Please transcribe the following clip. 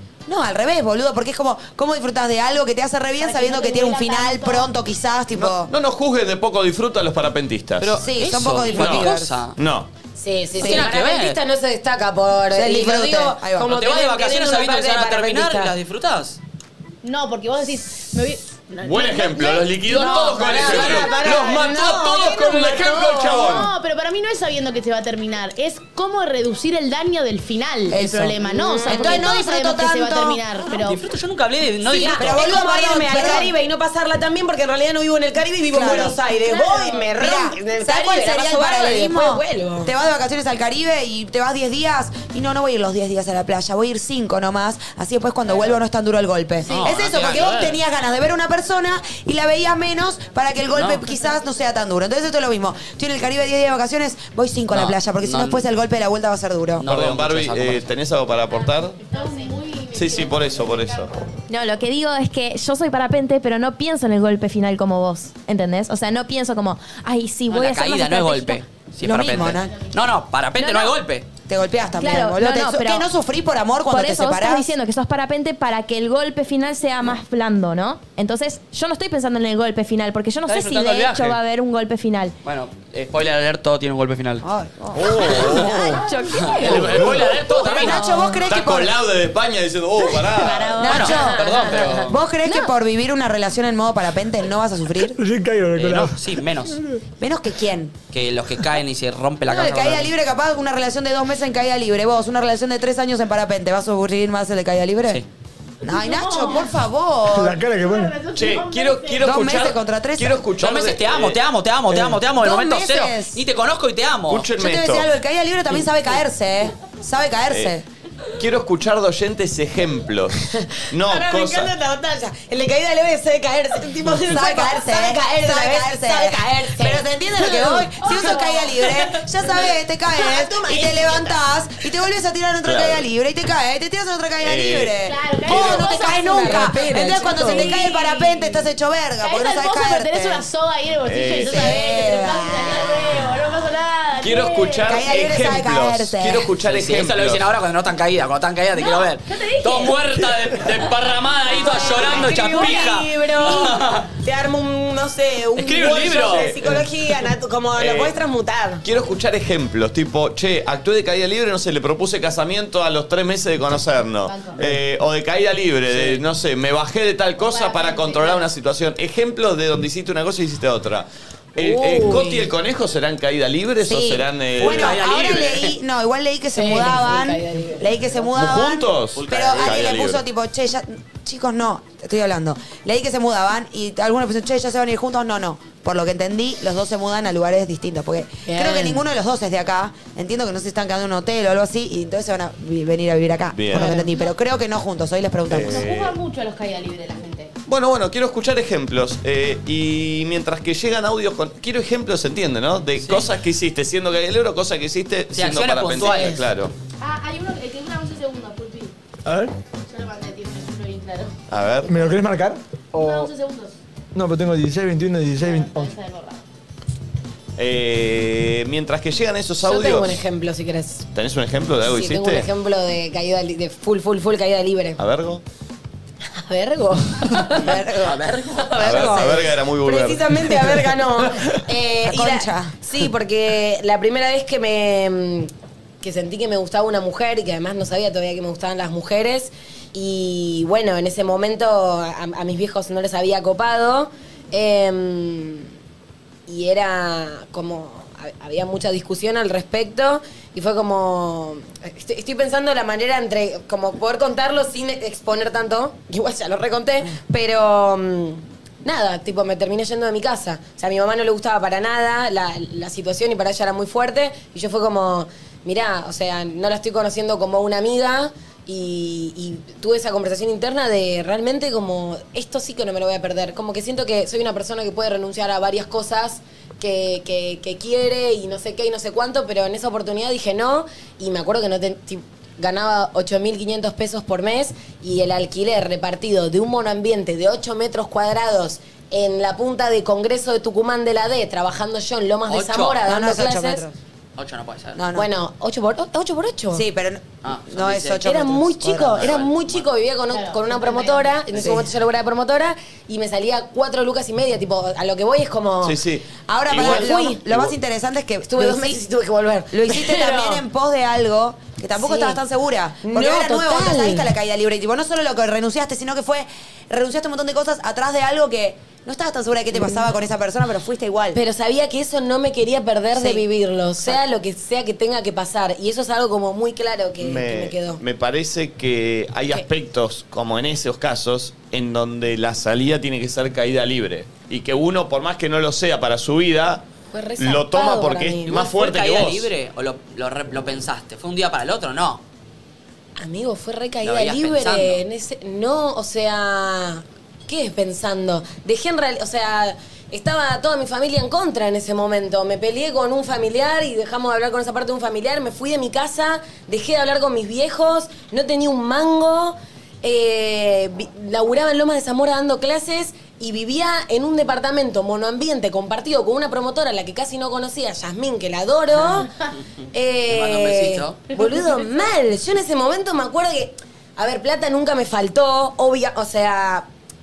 No, al revés, boludo, porque es como, ¿cómo disfrutas de algo que te hace re bien sabiendo que, tiene un final pronto, quizás, tipo. No nos juzguen de poco disfruta a los parapentistas. Pero Sí, son eso, poco disfrutivos. No. Sí, Sí, sí, No sí. tiene El nada que ver. parapentista no se destaca por. Es el y lo disfrute. digo Ahí como va. Cuando te vas de teniendo- teniendo vacaciones una sabiendo que se parte van a de terminar, parapentista. ¿las disfrutás? No, porque vos decís. me voy- no, Buen no, ejemplo, no, los liquidó no, todos con el pará, ejemplo. pará, pará, Los mató a todos ¿quién con los el mató? ejemplo del chabón. No, pero para mí no es sabiendo que se va a terminar, es cómo reducir el daño del final el Eso. problema, ¿no? O sea, Entonces porque no todos disfruto sabemos que se va tanto. a terminar, pero Disfruto, yo nunca hablé de no Sí, disfruto. pero boludo, es como perdón, irme al perdón. Caribe y no pasarla tan bien porque en realidad no vivo en el Caribe y vivo Claro. en Buenos Aires. Claro. Voy, me Mirá, rompo en el ¿sabés cuál Caribe, la sería el paso bárbaro y después paralelismo? vuelvo. Te vas de vacaciones al Caribe y te vas 10 días. Y no, no voy a ir los 10 días a la playa, voy a ir 5 nomás. Así después cuando vuelvo no es tan duro el golpe. No, es eso, no tiene porque nada vos que ver. tenías ganas de ver a una persona y la veías menos para que el golpe No. quizás no sea tan duro. Entonces esto es lo mismo. Estoy en el Caribe 10 días de vacaciones, voy 5 a la No, playa, porque si no no. después el golpe de la vuelta va a ser duro. Perdón, Barbie, eh, ¿tenés algo para aportar? Sí, sí, por eso, por eso. No, lo que digo es que yo soy parapente, pero no pienso en el golpe final como vos, ¿entendés? O sea, no pienso como, "Ah, ay, sí, voy a la hacer más caída no es golpe. estratégica. Si es Lo parapente. mismo, No, no, parapente No, no, es no. golpe. Te golpeas también, Claro, boludo. no, Te- no, so- pero- ¿Qué, no sufrí por amor cuando Por te eso vos separás? estás diciendo que sos parapente para que el golpe final sea más blando, ¿no? Entonces, yo no estoy pensando en el golpe final, porque yo no Estás sé si disfrutando el de viaje. hecho va a haber un golpe final. Bueno, eh, spoiler alert, todo tiene un golpe final. Ah. Nacho, ¿qué? El spoiler de todo también. Nacho, ¿vos crees Está que por- con laude de España diciendo, oh, pará. Nacho, perdón, pero- ¿vos crees que por vivir una relación en modo parapente no vas a sufrir? Eh, no, sí, menos. Menos que quién. Que los que caen y se rompe la No, casa. de caída libre, capaz una relación de dos meses en caída libre. Vos, una relación de tres años en parapente. ¿Vas a sufrir más el de caída libre? Sí. Ay, Nacho, por favor. La cara que pone. Che, quiero, quiero Dos escuchar. meses contra tres. Quiero escuchar. Dos meses de- te amo, te amo, te amo, te eh, amo, te amo. En el Dos momento meses. cero. Ni te conozco y te amo. Yo te voy Escúchenme a decir esto. algo, el caída libre también sabe caerse, ¿eh? Sabe caerse. Eh, quiero escuchar de oyentes ejemplos. No, Ahora me encanta cosas. esta batalla. El de caída leve sabe caerse. El tipo Sabe caerse, Sabe caerse. sabe ¿ves? caerse. Sabe caerse. Pero se entiende lo que voy. Si uso caída libre, ya sabes, te Toma, caes toma, y te esta. levantás y te volvés a tirar en otra Claro. caída libre y te caes, te tiras en otra caída Eh, libre. Claro, caes Vos al no te pozo, caes sos una nunca. rapera, Entonces cuando se te chico. cae el parapente estás hecho verga porque no Caes al sabes pozo, pero tenés caerte. una soga ahí en el bolsillo Eh, y no sí. sabés que te lo pasas a huevo, no pasa nada. Quiero che. escuchar Caída libre sabe ejemplos. caerse. Quiero escuchar Sí, sí, eso lo dicen ejemplos. ahora cuando no están caídas. Cuando están caídas te quiero ver. ya te dije. Todo muerta, de- desparramada ahí, toda llorando, Escribo chapija. un libro. Te armo un, no sé, un Escribe un workshop libro. de psicología, natu- como Eh. lo puedes transmutar. Quiero escuchar ejemplos, tipo, che, actué de caída libre, no sé, le propuse casamiento a los tres meses de conocernos. Eh, o de caída libre, de, no sé, me bajé de tal cosa para controlar una situación. Ejemplos de donde hiciste una cosa y hiciste otra. Eh, eh, Uy. ¿Coti y el conejo serán caída libres o Sí. serán eh, bueno, caída ahora libre? leí, no, igual leí que se Sí, mudaban, full caída libre. leí que se mudaban. ¿Juntos? Full Pero caída alguien le libre. puso tipo, che, ya, chicos, no, te estoy hablando. Leí que se mudaban y algunos pusieron, che, ya se van a ir juntos, no, no. Por lo que entendí, los dos se mudan a lugares distintos, porque Bien. creo que ninguno de los dos es de acá. Entiendo que no se están quedando en un hotel o algo así, y entonces se van a vi- venir a vivir acá, Bien. Eh, por lo que entendí. Pero creo que no juntos, hoy les preguntamos. Se juzga mucho a los caída libre la gente. Bueno, bueno, quiero escuchar ejemplos. eh, y mientras que llegan audios con. Quiero ejemplos, se entiende, ¿no? De cosas que hiciste siendo caída libre o cosas que hiciste siendo acciones parapentista, puntuales. claro. Ah, hay uno que dura 11 segundos, Pulpi. A ver, Yo lo mandé, tiene un bien claro. A ver. ¿me lo querés marcar? Dura O... 11 segundos. No, pero tengo 16, 21, 16, 20. Está de borrado. Eh, mientras que llegan esos Yo audios. tengo un ejemplo, si querés. ¿Tenés un ejemplo de algo que Sí, hiciste? tengo un ejemplo de caída li- de full, full, full caída libre. A vergo. ¿A vergo? Vergo. A A, ver, vergo. a verga era muy vulgar. Precisamente a verga no. Eh, La y la- concha. sí, porque la primera vez que me que sentí que me gustaba una mujer y que además no sabía todavía que me gustaban las mujeres. Y bueno, en ese momento a, a mis viejos no les había copado. Em, y era como ha- había mucha discusión al respecto y fue como este, estoy, estoy pensando la manera entre como poder contarlo sin exponer tanto que igual ya lo reconté pero mm, nada tipo me terminé yendo de mi casa o sea a mi mamá no le gustaba para nada la, la situación y para ella era muy fuerte y yo fue como mirá o sea no la estoy conociendo como una amiga y, y tuve esa conversación interna de realmente como, esto sí que no me lo voy a perder. Como que siento que soy una persona que puede renunciar a varias cosas que, que- que quiere y no sé qué y no sé cuánto, pero en esa oportunidad dije no y me acuerdo que no te, ti- ganaba 8.500 pesos por mes y el alquiler repartido de un monoambiente de 8 metros cuadrados en la punta de Congreso de Tucumán de la D, trabajando yo en Lomas de Ocho. Zamora, No, no dando es ocho clases. metros. 8 no puede ser. Bueno, 8 por, 8 por 8. Sí, pero no, Ah, no es 8 Era muy chico, era muy chico. Vivía con, con una promotora, en ese Sí. momento yo lograba promotora, y me salía 4 lucas y media. Tipo, a lo que voy es como. Sí, sí. Ahora, Igual- pará, lo, Igual- lo más interesante es que Estuve lo dos meses hiciste- y tuve que volver. Lo hiciste Pero- también en pos de algo que tampoco Sí. estabas tan segura. Porque No, era nuevo, total. te saliste a la caída libre. Y tipo, no solo lo que renunciaste, sino que fue. Renunciaste a un montón de cosas atrás de algo que no estabas tan segura de qué te pasaba con esa persona, pero fuiste igual. Pero sabía que eso no me quería perder de Sí. vivirlo, sea lo que sea que tenga que pasar. Y eso es algo como muy claro que que me, quedó. me parece que hay aspectos, como en esos casos, en donde la salida tiene que ser caída libre. Y que uno, por más que no lo sea para su vida, Fue re lo toma zarpado porque para mí. es Igual más fue fuerte que caída vos. libre o lo, lo re- lo pensaste? ¿Fue un día para el otro? No. Amigo, fue Lo recaída veías libre. pensando. en ese- no, o sea, ¿qué es pensando? Dejé en realidad, o sea, estaba toda mi familia en contra en ese momento. Me peleé con un familiar y dejamos de hablar con esa parte de un familiar. Me fui de mi casa, dejé de hablar con mis viejos, no tenía un mango. eh, vi- laburaba en Lomas de Zamora dando clases y vivía en un departamento monoambiente compartido con una promotora a la que casi no conocía, Yasmín, que la adoro. Eh, mando un besito. Boludo, mal. Yo en ese momento me acuerdo que. A ver, plata nunca me faltó, obvia. O sea.